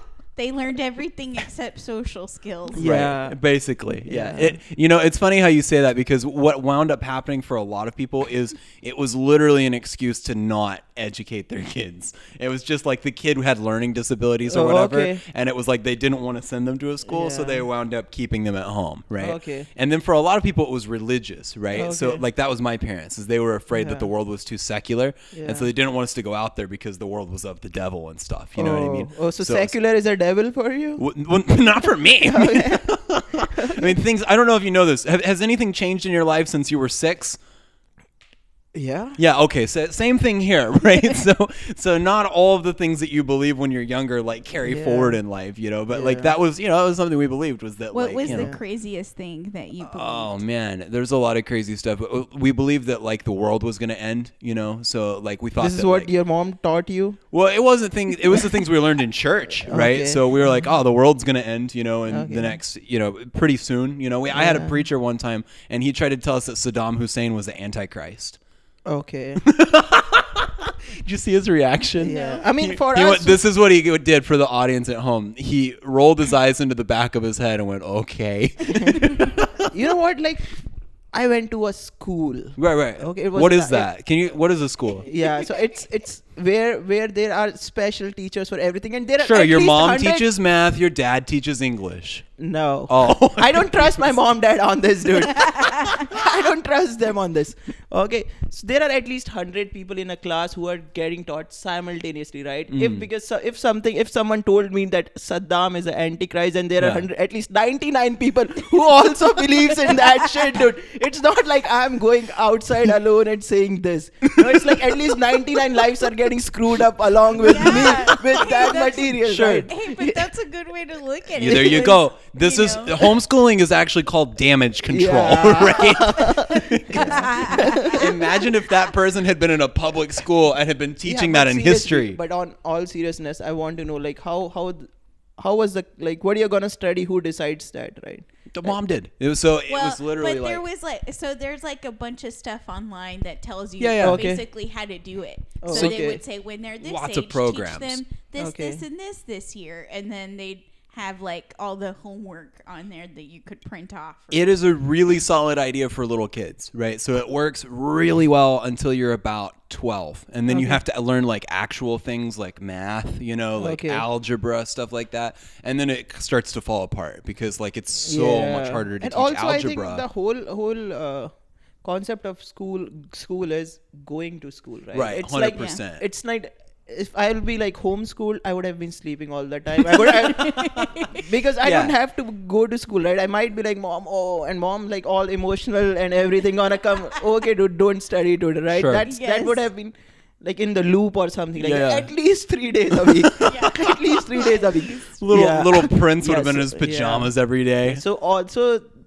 They learned everything except social skills. Yeah. Right. Basically. Yeah. Yeah. It, you know, it's funny how you say that because what wound up happening for a lot of people is it was literally an excuse to not educate their kids. It was just like the kid had learning disabilities or Oh, whatever. okay. And it was like they didn't want to send them to a school, so Yeah. they wound up keeping them at home. Right. Okay. And then for a lot of people, it was religious. Right. So, Okay. like, that was my parents, is they were afraid that Yeah. the world was too secular. And so Yeah. they didn't want us to go out there because the world was of the devil and stuff. You know what I Oh. mean? Oh, so, it's- secular is a devil for you? well, well, not for me. Oh, I mean, things. I don't know if you know this. Have, has anything changed in your life since you were six? Yeah. Yeah. Okay. So same thing here, right? so so not all of the things that you believe when you're younger like carry Yeah. forward in life, you know. But like Yeah. that was you know that was something we believed was that What like was you the know, craziest thing that you believed? Oh man, there's a lot of crazy stuff. uh, We believed that like the world was gonna end, you know. So like we thought This is that, what like- your mom taught you. Well, it wasn't things. It was the things we learned in church, right? Okay. Mm-hmm. So we were like, "Oh, the world's gonna end," you know, and the Okay. next, you know, pretty soon. You know, we, I had a Yeah. preacher one time, and he tried to tell us that Saddam Hussein was the Antichrist. Okay. Did you see his reaction? yeah. I mean, for He us, went- this is what he did for the audience at home. He rolled his eyes into the back of his head and went, "Okay." you know what? Like, I went to a school. right, right. Okay, it was What is the- that? Can you? What is a school? Yeah. So it's it's where where there are special teachers for everything, and there are Sure, at your least mom 100 teaches math, your dad teaches English. No. Oh. I don't trust my mom dad on this, dude. I don't trust them on this. Okay. So there are at least 100 people in a class who are getting taught simultaneously, right? Mm. If because so- if something if someone told me that Saddam is an antichrist and there are Yeah. 100 at least 99 people who also believes in that shit, dude. It's not like I'm going outside alone and saying this. No, it's like at least 99 lives are getting screwed up along with Yeah. me with Hey, that that's- material, Sure. right? Hey, but that's a good way to look at Yeah, it. there you because, go. This you is know, homeschooling is actually called damage control, Yeah. right? Imagine if that person had been in a public school and had been teaching that Yeah, but in seriously- history. But on all seriousness, I want to know like how how th- how was the like what are you gonna study? Who decides that, right? the mom did. It was so it well, was literally but like there was like so there's like a bunch of stuff online that tells you Yeah, yeah. Okay. basically how to do it. Oh, so okay. they would say when they're this Lots age, of programs. teach them this, Okay. this, and this this year, and then they'd have like all the homework on there that you could print off. or- it is a really solid idea for little kids, right? So it works really well until you're about 12. And then you have to learn like actual things like math, you know, like Okay. algebra, stuff like that. And then it starts to fall apart because like it's so much Yeah. harder to and teach also, algebra. I think the whole whole uh, concept of school school is going to school, right? Right, It's 100%. like it's like if I'll be like homeschooled, I would have been sleeping all the time. I would have, because I Yeah. don't have to go to school, right? I might be like mom, oh, and mom like all emotional and everything gonna come. Okay, dude, don't study, dude, right? Sure. That's that would Yes. have been. Like in the loop or something like Yeah. that. At least three days a week. At least three days a week. Little Yeah. little Prince would have Yeah, been in his so- yeah. pajamas every day. So also,